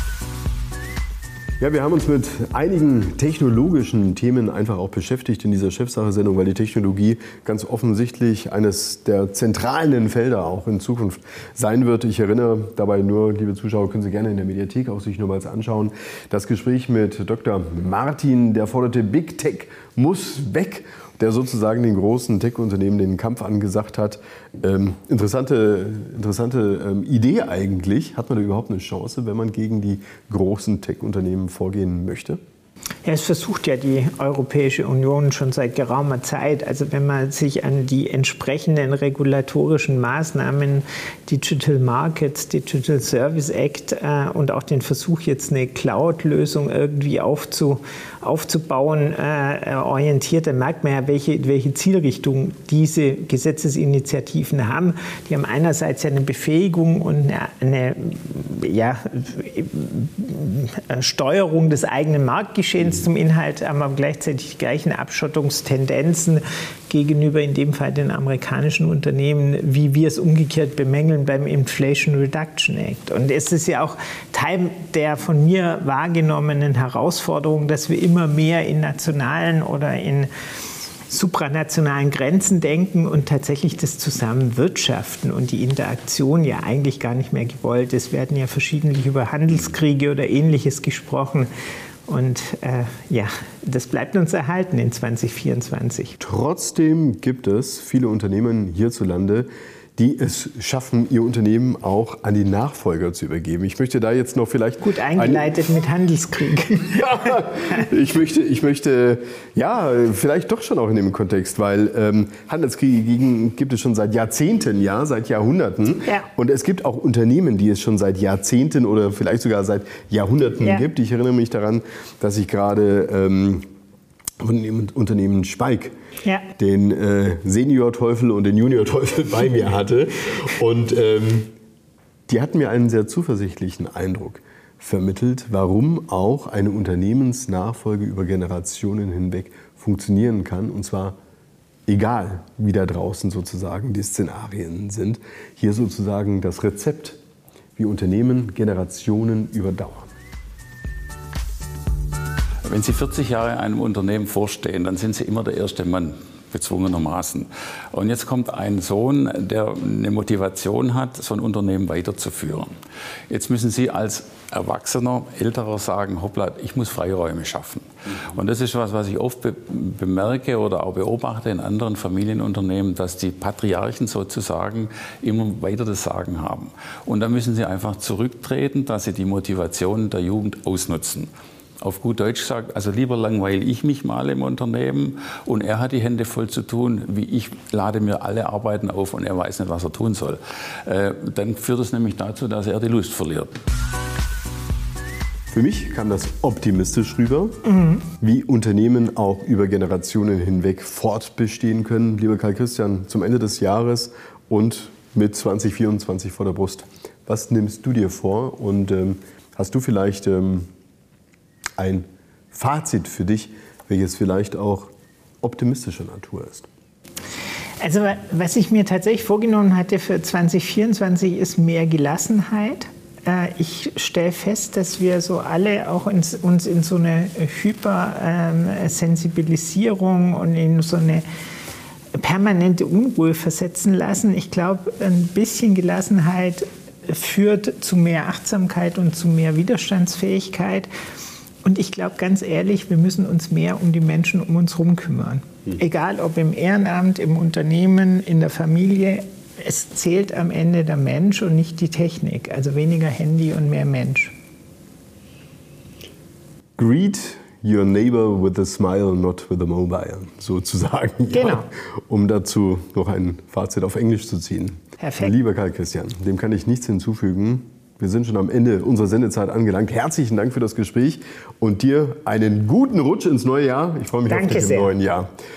Ja, wir haben uns mit einigen technologischen Themen einfach auch beschäftigt in dieser Chefsache-Sendung, weil die Technologie ganz offensichtlich eines der zentralen Felder auch in Zukunft sein wird. Ich erinnere dabei nur, liebe Zuschauer, können Sie gerne in der Mediathek auch sich nochmals anschauen. Das Gespräch mit Dr. Martin, der forderte Big Tech muss weg der sozusagen den großen Tech-Unternehmen den Kampf angesagt hat. Ähm, interessante interessante ähm, Idee eigentlich. Hat man da überhaupt eine Chance, wenn man gegen die großen Tech-Unternehmen vorgehen möchte? Ja, es versucht ja die Europäische Union schon seit geraumer Zeit. Also wenn man sich an die entsprechenden regulatorischen Maßnahmen, Digital Markets, Digital Service Act äh, und auch den Versuch jetzt eine Cloud-Lösung irgendwie aufzu, aufzubauen, äh, orientiert, dann merkt man ja, welche, welche Zielrichtung diese Gesetzesinitiativen haben. Die haben einerseits ja eine Befähigung und eine, eine ja, Steuerung des eigenen Marktgeschehens zum Inhalt, aber gleichzeitig die gleichen Abschottungstendenzen gegenüber in dem Fall den amerikanischen Unternehmen, wie wir es umgekehrt bemängeln beim Inflation Reduction Act. Und es ist ja auch Teil der von mir wahrgenommenen Herausforderung, dass wir immer mehr in nationalen oder in supranationalen Grenzen denken und tatsächlich das Zusammenwirtschaften und die Interaktion ja eigentlich gar nicht mehr gewollt. Es werden ja verschiedentlich über Handelskriege oder ähnliches gesprochen. Und äh, ja, das bleibt uns erhalten in 2024. Trotzdem gibt es viele Unternehmen hierzulande, die es schaffen, ihr Unternehmen auch an die Nachfolger zu übergeben. Ich möchte da jetzt noch vielleicht. Gut eingeleitet mit Handelskrieg. ja, ich möchte, ich möchte, ja, vielleicht doch schon auch in dem Kontext, weil ähm, Handelskriege gegen, gibt es schon seit Jahrzehnten, ja, seit Jahrhunderten. Ja. Und es gibt auch Unternehmen, die es schon seit Jahrzehnten oder vielleicht sogar seit Jahrhunderten ja. gibt. Ich erinnere mich daran, dass ich gerade ähm, von dem Unternehmen Spike ja. den äh, Senior-Teufel und den Junior-Teufel bei mir hatte. Und ähm, die hatten mir einen sehr zuversichtlichen Eindruck vermittelt, warum auch eine Unternehmensnachfolge über Generationen hinweg funktionieren kann. Und zwar egal, wie da draußen sozusagen die Szenarien sind. Hier sozusagen das Rezept, wie Unternehmen Generationen überdauern. Wenn Sie 40 Jahre einem Unternehmen vorstehen, dann sind Sie immer der erste Mann gezwungenermaßen. Und jetzt kommt ein Sohn, der eine Motivation hat, so ein Unternehmen weiterzuführen. Jetzt müssen Sie als Erwachsener, Älterer sagen, hoppla, ich muss Freiräume schaffen. Und das ist was, was ich oft be bemerke oder auch beobachte in anderen Familienunternehmen, dass die Patriarchen sozusagen immer weiter das Sagen haben. Und da müssen sie einfach zurücktreten, dass sie die Motivation der Jugend ausnutzen auf gut Deutsch sagt, also lieber langweile ich mich mal im Unternehmen und er hat die Hände voll zu tun, wie ich lade mir alle Arbeiten auf und er weiß nicht, was er tun soll. Äh, dann führt es nämlich dazu, dass er die Lust verliert. Für mich kam das optimistisch rüber, mhm. wie Unternehmen auch über Generationen hinweg fortbestehen können. Lieber Karl Christian, zum Ende des Jahres und mit 2024 vor der Brust. Was nimmst du dir vor und ähm, hast du vielleicht ähm, ein Fazit für dich, welches vielleicht auch optimistischer Natur ist? Also was ich mir tatsächlich vorgenommen hatte für 2024 ist mehr Gelassenheit. Äh, ich stelle fest, dass wir so alle auch uns, uns in so eine Hypersensibilisierung und in so eine permanente Unruhe versetzen lassen. Ich glaube, ein bisschen Gelassenheit führt zu mehr Achtsamkeit und zu mehr Widerstandsfähigkeit. Und ich glaube ganz ehrlich, wir müssen uns mehr um die Menschen um uns herum kümmern. Mhm. Egal ob im Ehrenamt, im Unternehmen, in der Familie. Es zählt am Ende der Mensch und nicht die Technik. Also weniger Handy und mehr Mensch. Greet your neighbor with a smile, not with a mobile, sozusagen. Genau. Ja, um dazu noch ein Fazit auf Englisch zu ziehen. Perfekt. Lieber Karl Christian, dem kann ich nichts hinzufügen. Wir sind schon am Ende unserer Sendezeit angelangt. Herzlichen Dank für das Gespräch und dir einen guten Rutsch ins neue Jahr. Ich freue mich Danke auf dich im neuen Jahr.